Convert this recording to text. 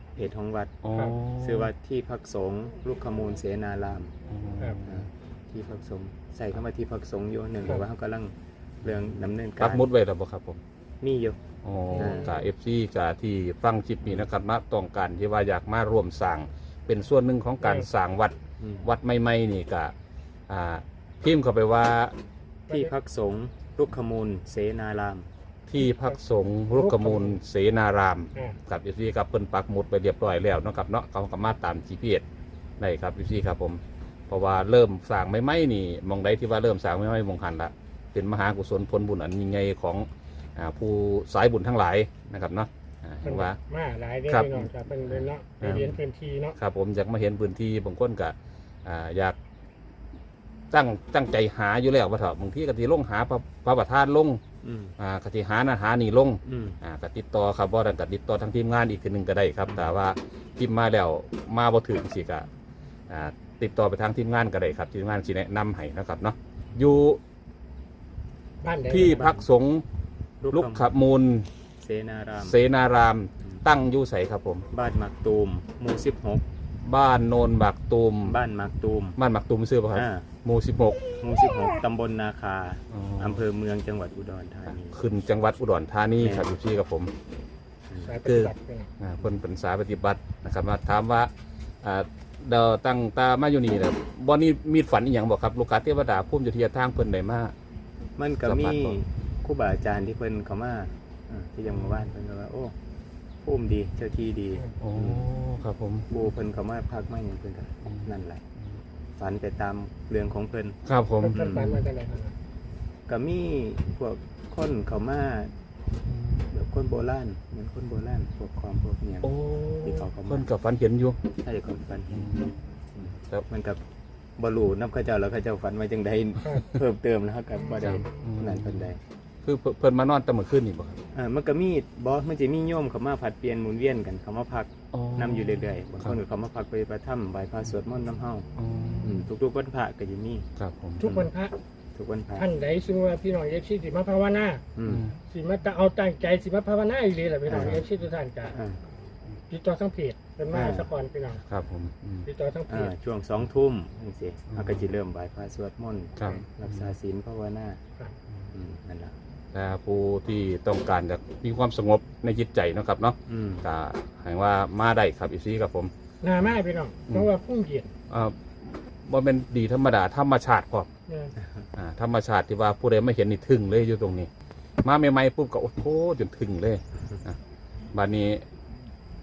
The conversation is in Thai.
เพจของวัดอ๋อครับชื่อว่าที่พักสงฆ์ลูกขมูลเสนารามอ๋อครับ อ่าที่พักสงฆ์ใส่เข้ามาที่พักสงฆ์อยู่หนึ่งครับ แต่ว่าเขากำลังเรื่องดำเนินกาปัรกหมุดไว้แล้วบ่ครับผมมีอยู่ อ๋ออ่ากะ FC กะที่ฟังคลิปนี้นะครับมาต้องการที่ว่าอยากมาร่วมสร้างเป็นส่วนหนึ่งของการสร้างวัด อืมวัดใหม่ๆนี่กะ อ่าพิมพ์เข้าไปว่าที่พักสงฆ์ลูกขมูล เสนาราม ที่พักสงฆ์รุกขมูลเสนารามอ่า กับ FC ครับเพิ่นปักหมุดไปเรียบร้อยแล้วเนาะครับเนาะเขาก็มาตาม GPS ได้ครับ FC ครับผม เพราะว่าเริ่มสร้างใหม่ๆนี่มองใดที่ว่าเริ่มสร้างใหม่ๆมองหันละเป็นมหากุศลผลบุญอันยิ่งใหญ่ของอ่าผู้สายบุญทั้งหลายนะครับเนาะอ่าเพิ่เห็นนว่า มาหลายเด้อครับพี่น้องครับเพิ่นเลยเนาะไปเรียนพื้นที่เนาะ ครับผมอยากมาเห็นพื้นที่บางคนก็อ่าอยาก ตั้งตั้งใจหาอยู่แล้วว่าเถอะบางทีก็ที่ลงหาพระพระประธานลงอืมอ่ากติหานะหานี่ลงอืมอ่ากติดต่อครับว่าดันกติดต่อทางทีมงานอีกทีหนึ่งก็ได้ครับ แต่ว่าพิมพ์มาแล้วมาบ่ถึงสิกะอ่าติดต่อไปทางทีมงานก็ได้ครับทีมงานสิแนะนำให้นะครับเนาะอยู่บ้านใดที่พักสงฆ์ลุกขมูล เสนาราม เสนาราม ตั้งอยู่ใสครับผม บ้านหมักตูมหมู่สิบหก บ้านโนนบักตูมบ้านหมักตูมบ้านหมักตูมซื้อป่ะครับอ่าหมู่สิบหกหมู่สิบหกตำบลนาคาอำเภอเมืองจังหวัดอุดรธานี ขึ้นจังหวัดอุดรธานีแม่ครับอยู่ที่กับผม สายปฏิบัติพี่น้องอ่าเพิ่นเป็นสายปฏิบัตินะครับมาถามว่าอ่าเดาตั้งตามาอยู่นี่นะบ่นี่มีฝันอีหยังบ่ครับลูกกาเทวดาพุ่มอยู่ที่ทางเพิ่นได้มา มันก็สัมมีผัสบ่ ครูบาอาจารย์ที่เพิ่นเขามาอ่าที่ยังมาบ้านเพิ่นก็ว่าโอ้ ภูมิดีเจ้าที่ดีโอ้ครับผม บูเพิ่นเขามาพักมาอย่างเพิ่นก็นั่นแหละฝันไปตามเรื่องของเพิ่นครับผม เพิ่นเพิ่นฝันมาจังไดกันน่ะก็มีพวกคนเขามาแบบคนโบราณเหมือนคนโบราณพวกความพวกเนี้ยโอ้ที่เขาเข้ามาเพิ่นกับฝันเห็นอยู่ถ้าจะคนฝันเห็นครับ มันกับบรูน้ำเข้าเจ้าแล้วเข้าเจ้าฝันมาจังใดครับเพิ่มเติมนะครับกับบ่ได้อืมนั่นเพิ่นใด คือเพิ่นเพิ่นมานอนแตะมื้อคืนนี่บ่ครับอ่ามันก็มีบอสมันจะมีโยมเขามาผัดเปลี่ยนหมุนเวียนกันเขามาพักอ๋อนํอยู่เรื่อยๆบางคนก็เขามาพักไปประทับไหว้พระสวดมนต์น้ำเฮาอ๋อออืมทุกๆวันพระก็จะมีครับผมทุกวันพระทุกวันพระท่านใดสมมุติว่าพี่น้องเอฟซีสิมาภาวนาอือืมมสิมาตะเอาตั้งใจสิมาภาวนาอีหลีล่ะพี่น้องอ่าเอฟซีทุกท่านก็อ่า ติดต่อทางเพจเป็นมาอ่า สะก่อนพี่น้องครับผมอืม ติดต่อทางเพอ่าจช่วงสองทุ่มนี่สิเขาก็จะเริ่มไหว้พระสวดมนต์ครับ รักษาศีลภาวนาครับ อืมนั่นแหละ แต่ผู้ที่ต้องการจะมีความสงบในจิตใจเนาะครับเนาะอืมก็ให้ว่ามาได้ครับอีซี่ครับผม หน้ามาพี่น้องเพราะว่าพุ่งเย็นอ่าบ่เป็นดีธรรมดาธรรมชาติพร้อมเนี่ยอ่าธรรมชาติที่ว่าผู้ใดไม่เห็นนี่ทึ่งเลยอยู่ตรงนี้ มาใหม่ๆปุ๊บก็โอ้โหจนทึ่งเลยอะบัดนี้